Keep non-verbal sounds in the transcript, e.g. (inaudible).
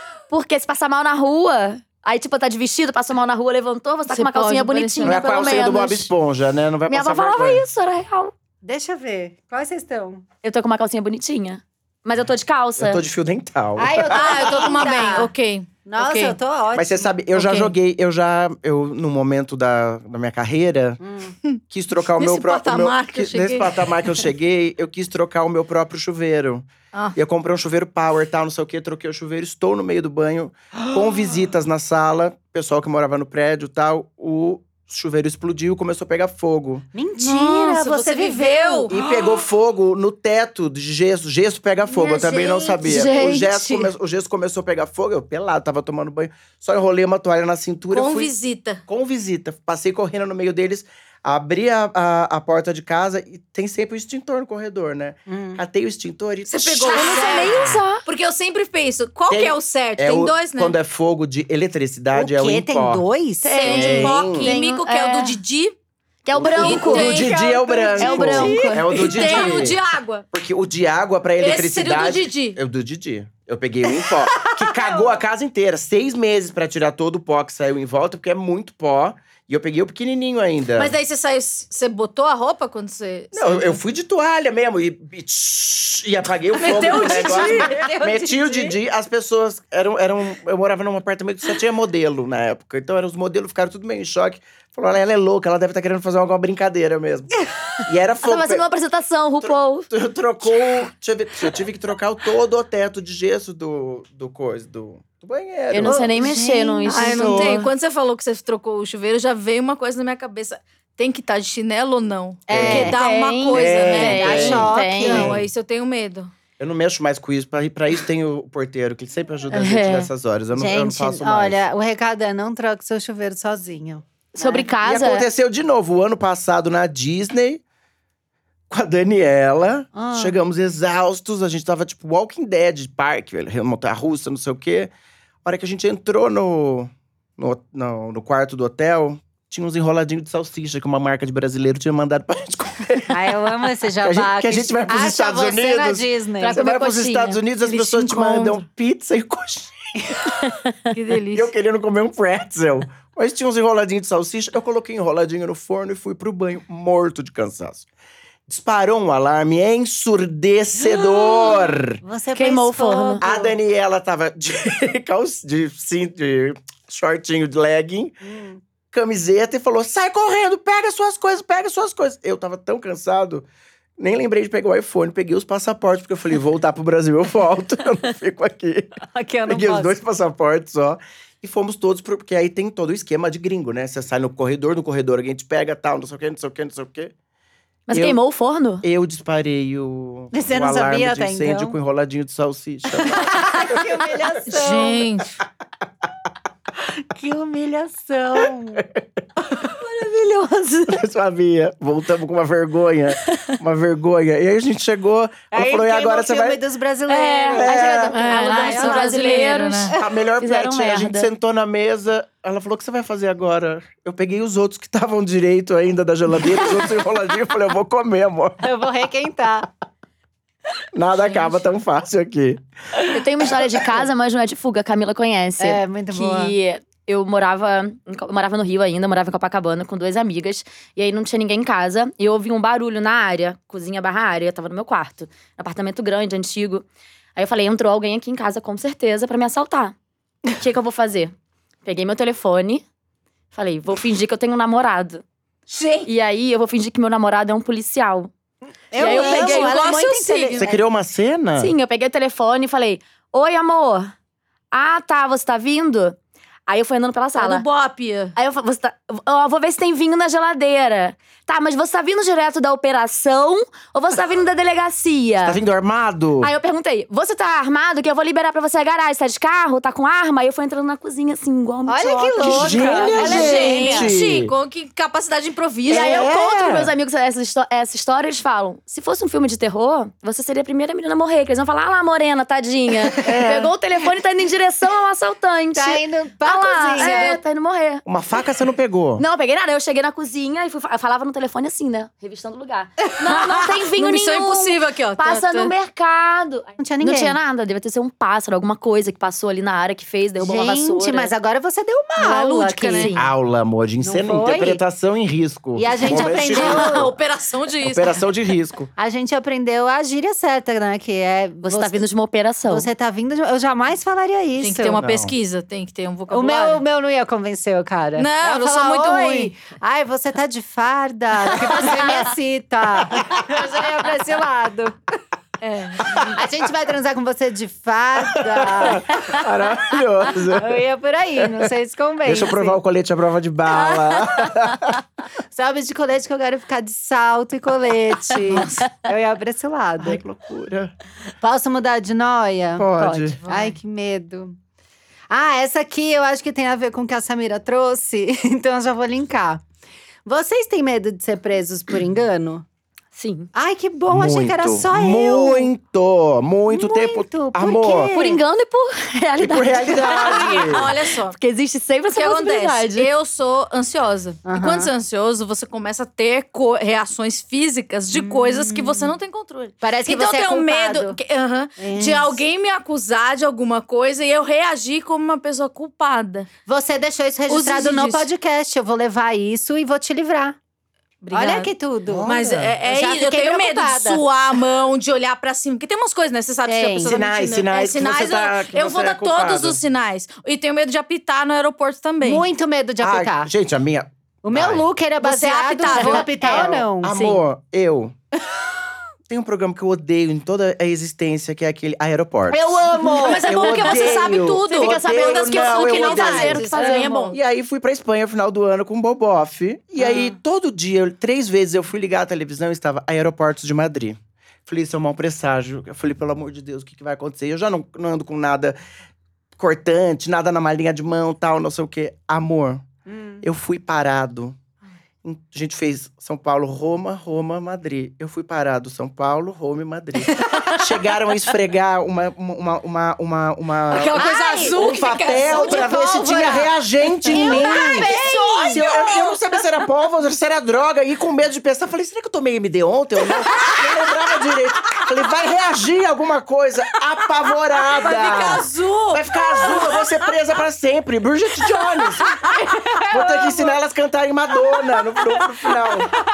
porque se passar mal na rua. Aí, tipo, tá de vestido, passou mal na rua, levantou, você tá Você com uma calcinha pode bonitinha, Não é a pelo calcinha menos. do Bob Esponja, né? Não vai Minha avó passar falava vergonha. isso, era real. Deixa eu ver. Quais vocês estão? Eu tô com uma calcinha bonitinha. Mas eu tô de calça. Eu tô de fio dental. Ai, eu tô, Ah, eu tô (laughs) com uma linda. bem. Ok. Nossa, ok. eu tô ótima. Mas você sabe, eu já Ok. joguei, eu já, eu, no momento da, da minha carreira, Hum, quis trocar o meu Nesse próprio. o meu- patamar que eu que- nesse cheguei. patamar que eu cheguei, eu quis trocar o meu próprio chuveiro. Ah. E eu comprei um chuveiro power, tal, não sei o quê, troquei o chuveiro, estou no meio do banho, (gasps) com visitas na sala, pessoal que morava no prédio tal, o chuveiro explodiu e começou a pegar fogo. Mentira, Nossa, você, você viveu. viveu. E (gasps) pegou fogo no teto de gesso. Gesso pega fogo, Minha eu também não gente. sabia. O, Gente. gesso come- o gesso começou a pegar fogo, eu pelado, tava tomando banho. Só enrolei uma toalha na cintura, Com fui visita. com visita. Passei correndo no meio deles, abri a, a, a porta de casa e tem sempre o extintor no corredor, né? Hum. Catei o extintor e. Você pegou Eu não sei nem usar. Porque eu sempre penso, qual Tem- que é o certo? É tem o- dois, né? Quando é fogo de eletricidade, é o em Tem pó. dois? Tem o de pó Tem. químico, que é É. o do Didi. Que é o branco. O do Didi é o branco. É o branco. É o do E Didi. tem o de água. Porque o de água pra Esse seria o do eletricidade. Didi. É o do Didi. Eu peguei um em pó. (laughs) que cagou a casa inteira. Seis meses pra tirar todo o pó que saiu em volta, porque é muito pó. E eu peguei o pequenininho ainda. Mas é daí você saiu. Você botou a roupa quando você. Não, eu, eu fui de toalha mesmo e, e, tsh, e apaguei o fogo Meteu do o É Didi, negócio. (laughs) (laughs) meteu o Meti o Didi. Didi, as pessoas eram, eram. Eu morava num apartamento que só tinha modelo na época. Então eram os modelos ficaram tudo meio em choque. Falou, "Olha, ela é louca, ela deve estar querendo fazer alguma brincadeira (laughs) mesmo. E era Ela fogo. tava sendo uma é apresentação, RuPaul. Eu trocou. Deixa eu, ver, eu tive que trocar o todo o teto de gesso do, do coisa, do, do banheiro. Eu não sei nem mexer num Ah, eu não extintor. tenho. Quando você falou que você trocou o chuveiro, já veio uma coisa na minha cabeça. Tem que estar de chinelo ou não? É, Porque dá uma tem, coisa, tem, né? tem, Dá tem. choque. Tem. Não, é isso, eu tenho medo. Eu não mexo mais com isso. Pra, pra isso tem o porteiro, que sempre ajuda a gente É. nessas horas. Eu não, eu não Gente, faço mais. olha, o recado é não troque seu chuveiro sozinho. Sobre casa. E aconteceu de novo, o ano passado na Disney, com a Daniela. Ah. Chegamos exaustos, a gente tava tipo Walking Dead, parque, montanha russa, não sei o quê. A hora que a gente entrou no, no, no, no quarto do hotel, tinha uns enroladinhos de salsicha que uma marca de brasileiro tinha mandado pra gente comer. Ai, Ah, eu amo esse a gente- jabá. (laughs) que a gente vai pros acha Estados você na Unidos. Disney. Pra Você comer vai pros coxinha. Estados Unidos, as Eles te pessoas te mandam encontram. pizza e coxinha. E Que eu (laughs) delícia. querendo comer um pretzel. Mas tinha uns enroladinhos de salsicha. Eu coloquei enroladinho no forno e fui pro banho, morto de cansaço. Disparou um alarme (gasps) ensurdecedor. Você Queimou fez o forno. fogo. A Daniela tava de (laughs) calça, de cinto, de shortinho de legging, Hum. camiseta e falou: sai correndo, pega suas coisas, pega suas coisas. Eu tava tão cansado. Nem lembrei de pegar o iPhone, peguei os passaportes, porque eu falei, voltar pro Brasil, eu volto, (laughs) eu não fico aqui. Aqui eu não Peguei posso. os dois passaportes só. E fomos todos, pro- porque aí tem todo o esquema de gringo, né? Você sai no corredor, no corredor alguém te pega, tal, não sei o quê, não sei o quê, não sei o quê. Mas Eu- queimou o forno? Eu disparei o, Você o não alarme sabia de até incêndio então? com enroladinho de salsicha. (laughs) (laughs) Que Então. humilhação. Gente, Que humilhação. Maravilhoso. Eu sabia. Voltamos com uma vergonha. Uma vergonha. E aí a gente chegou, ela Aí falou, e queima agora o você filme vai... dos É, brasileiros. a gente- (laughs) É. alugamos Ah, os são brasileiros, brasileiros. (laughs) né? (laughs) A melhor Fizeram parte, é, a gente merda. sentou na mesa, ela falou, o que você vai fazer agora? Eu peguei os outros que estavam direito ainda da geladeira, os outros enroladinhos, eu falei, eu vou comer, amor. Eu vou (laughs) requentar. Nada acaba tão fácil aqui. Eu tenho uma história de casa, mas não é de fuga. A Camila conhece. É, muito boa. que eu morava, em Co- eu morava no Rio ainda, morava em Copacabana com duas amigas. E aí não tinha ninguém em casa. E eu ouvi um barulho na área, cozinha barra área. Eu tava no meu quarto, apartamento grande, antigo. Aí eu falei, entrou alguém aqui em casa com certeza pra me assaltar. O que que eu vou fazer? Peguei meu telefone, falei, vou fingir que eu tenho um namorado. gente, E aí eu vou fingir que meu namorado é um policial. Eu, aí eu amo, peguei, um eu ela é gosto muito assim. inteligente. Você criou uma cena? Sim, eu peguei o telefone e falei: Oi, amor. Ah, tá, você tá vindo? Aí eu fui andando pela tá sala. no Bop. Aí eu falei, você tá, ó, vou ver se tem vinho na geladeira. Tá, mas você tá vindo direto da operação ou você tá vindo da delegacia? Tá vindo armado? Aí eu perguntei, você tá armado que eu vou liberar pra você a garagem? Tá de carro? Tá com arma? Aí eu fui entrando na cozinha, assim, igual uma Olha que idiota. louca. gênia, Ela é gênia. gente. Chico, que capacidade de improviso. E aí eu É. conto pros meus amigos essa, histó- essa história, eles falam: se fosse um filme de terror, você seria a primeira menina a morrer. Que eles vão falar, ah lá, morena, (laughs) tadinha. É. Pegou o telefone e tá indo em direção ao assaltante. Tá indo ah pra lá, cozinha. é, tá indo morrer. Uma faca você não pegou? Não, eu peguei nada. Eu cheguei na cozinha e fui, eu falava no telefone assim, né? Revistando o lugar. Não, (laughs) não tem vinho Tá No nenhum. Missão Impossível aqui, ó. Passa Tá, tá. no mercado. Não tinha ninguém. Não tinha nada. Deve ter sido um pássaro, alguma coisa que passou ali na área que fez, derrubou uma Gente, vassoura. né? mas agora você deu uma Uma aula é lúdica, né? aqui. Sim. Aula, amor, de encenou foi? interpretação em risco. E a gente Momento de aprendeu- risco. Operação de isso. Operação de risco. A gente aprendeu a gíria certa, né? Que é… Você, tá vindo de uma operação. Você tá vindo… de- Eu jamais falaria isso. Então. Tem que ter uma Não. pesquisa, tem que ter um O meu, o vocabulário. (laughs) meu não ia convencer o cara. Não, Ela eu não sou fala, muito "Oi, ruim." Ai, você tá de farda, que você (laughs) me excita. Eu já ia pra esse lado. É. A gente vai transar com você de farda. Maravilhoso. (laughs) Eu ia por aí, não sei se convence. Deixa eu provar o colete à prova (laughs) de bala. Sobe de colete que eu quero ficar de salto e colete. eu ia pra esse lado. Ai, que loucura. Posso mudar de noia? Pode. Ai, que medo. Ah, essa aqui eu acho que tem a ver com o que a Samira (laughs) trouxe, então eu já vou linkar. Vocês têm medo de ser presos por engano? Sim. Ai, que bom, achei que era só eu. muito, muito, tempo. Muito, por Amor, quê? Por engano e por e É. (laughs) realidade. (laughs) por realidade. Olha só. Porque existe sempre O que essa possibilidade. acontece? Eu sou ansiosa. Aham. E quando você é ansioso, você começa a ter co- reações físicas de coisas que você não tem controle. Parece que então você eu é tenho culpado. medo que- aham, de Isso. alguém me acusar de alguma coisa e eu reagir como uma pessoa culpada. Você deixou isso registrado Use no disso. podcast. Eu vou levar isso e vou te livrar. Obrigada. Olha que tudo. Olha. Mas é, é Eu já isso. Eu fiquei tenho medo de preocupada. suar a mão, de olhar pra cima. Porque tem umas coisas, né? Você sabe se a Tem. pessoa tá Sinais, mentindo. sinais, É, sinais que você tá, que eu, eu você vou é dar culpada. todos os sinais. E tenho medo de apitar no aeroporto também. Muito medo de Ai, apitar. gente, a minha. o meu ai. look era Você baseado apitava? vou apitar É. ou Tá, não. Amor, eu. Tem um programa que eu odeio em toda a existência, que é aquele aeroporto. Eu amo! Mas é Eu bom porque você odeio. sabe tudo. Você fica sabendo das que não, o que eu não odeio. fazer, o que fazer. É bom. E aí fui pra Espanha no final do ano com o Boboff. E Ah. aí, todo dia, eu- três vezes eu fui ligar a televisão e estava Aeroportos de Madrid. Falei, isso é um mau presságio. Eu falei, pelo amor de Deus, o que, que vai acontecer? Eu já não, não ando com nada cortante, nada na malinha de mão, tal, não sei o quê. Amor, Hum. eu fui parado. Em- A gente fez São Paulo, Roma, Roma, Madrid. Eu fui parado São Paulo, Roma e Madrid. (laughs) Chegaram a esfregar uma, uma, uma, uma, uma Aquela coisa um azul que fica papel azul de pra ver se pólvora. tinha reagente em mim. É Se eu, eu- eu não sabia se era pólvora, se era droga. E com medo de pensar, falei, será que eu tomei MD ontem ou não? Não lembrava direito. Falei, vai reagir alguma coisa. Apavorada. Vai ficar azul. Vai ficar azul, eu vou ser presa pra sempre. Bridget Jones. Vou ter que ensinar elas a cantarem Madonna no, no- no final.